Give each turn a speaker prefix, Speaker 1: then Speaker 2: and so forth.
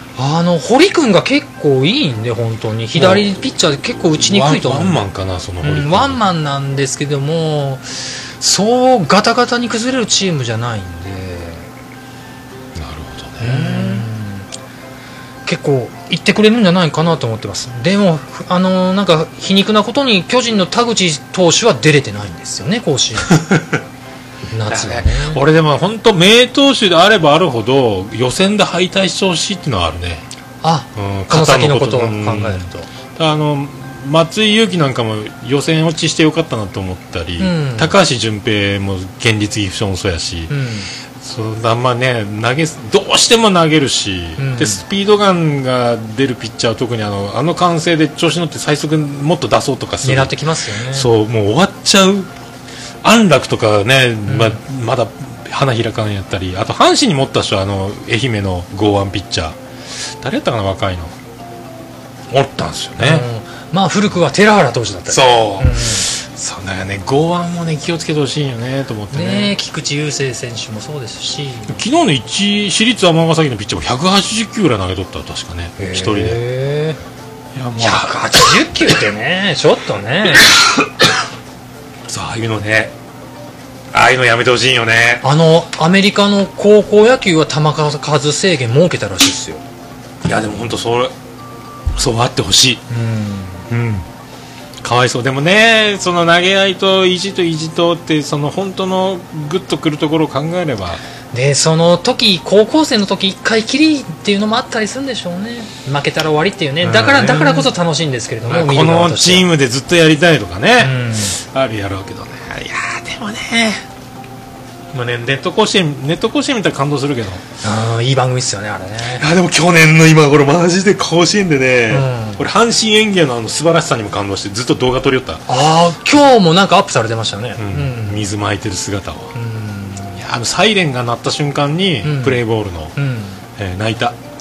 Speaker 1: あの、堀君が結構いいんで、本当に。左ピッチャーで結構打ちにくいと思う
Speaker 2: ワンワンマンかなその堀
Speaker 1: う
Speaker 2: 君
Speaker 1: んワンマンなんですけども、そうガタガタに崩れるチームじゃないんで、
Speaker 2: なるほど
Speaker 1: う
Speaker 2: ね
Speaker 1: ん結構、行ってくれるんじゃないかなと思ってます、でも、ふあのなんか皮肉なことに、巨人の田口投手は出れてないんですよね、甲子園。夏はね。
Speaker 2: 俺でも本当名投手であればあるほど予選で敗退してほしいっていうのはあるね
Speaker 1: あ
Speaker 2: うん
Speaker 1: この先のことを考えると。
Speaker 2: あの松井裕樹なんかも予選落ちしてよかったなと思ったり、
Speaker 1: うん
Speaker 2: 高橋純平も県立岐阜賞もそうやし、
Speaker 1: うん
Speaker 2: そのあんまね投げどうしても投げるし、
Speaker 1: うん
Speaker 2: でスピードガンが出るピッチャーは特にあのあの歓声で調子乗って最速もっと出そうとかする
Speaker 1: 狙ってきますよね。
Speaker 2: そうもう終わっちゃう安楽とかね、ままだ花開かんやったりあと阪神に持った人はあの愛媛の剛腕ピッチャー誰やったかな若いのおったんですよね、
Speaker 1: うんまあ古くは寺原投手だったり
Speaker 2: そう、
Speaker 1: うん
Speaker 2: そうだからね剛腕もね気をつけてほしいよねと思ってね
Speaker 1: ねえ菊池雄星選手もそうですし、
Speaker 2: 昨日の一私立尼崎のピッチャーも180球ぐらい投げとったわ確かね一人で
Speaker 1: で
Speaker 2: いやもう
Speaker 1: 180球ってねちょっとね
Speaker 2: そうああいうのねああいうのやめてほしいよね
Speaker 1: あのアメリカの高校野球は球数制限設けたらしいですよ
Speaker 2: いやでも本当そうそうあってほしい
Speaker 1: うん
Speaker 2: うんかわいそうでもねその投げ合いと意地と意地とってその本当のグッとくるところを考えれば
Speaker 1: でその時高校生の時一回きりっていうのもあったりするんでしょうね負けたら終わりっていうねだか
Speaker 2: う
Speaker 1: ら
Speaker 2: ん
Speaker 1: だからこそ楽しいんですけれども
Speaker 2: このチー
Speaker 1: ム
Speaker 2: ムでずっとやりたいとかね、あるやろうけどねいやーでもねまあねネット甲子園ネット甲子園見たら感動するけどい
Speaker 1: いい番組っすよねあれね
Speaker 2: やでも去年の今頃マジで甲子園でね
Speaker 1: うん
Speaker 2: 俺阪神園芸のあの素晴らしさにも感動してずっと動画撮りよった、
Speaker 1: ああ今日もなんかアップされてましたねう
Speaker 2: うん
Speaker 1: ん
Speaker 2: 水撒いてる姿を
Speaker 1: うん
Speaker 2: いやあのサイレンが鳴った瞬間に、
Speaker 1: うん
Speaker 2: プレーボールの、
Speaker 1: うん
Speaker 2: えー泣いた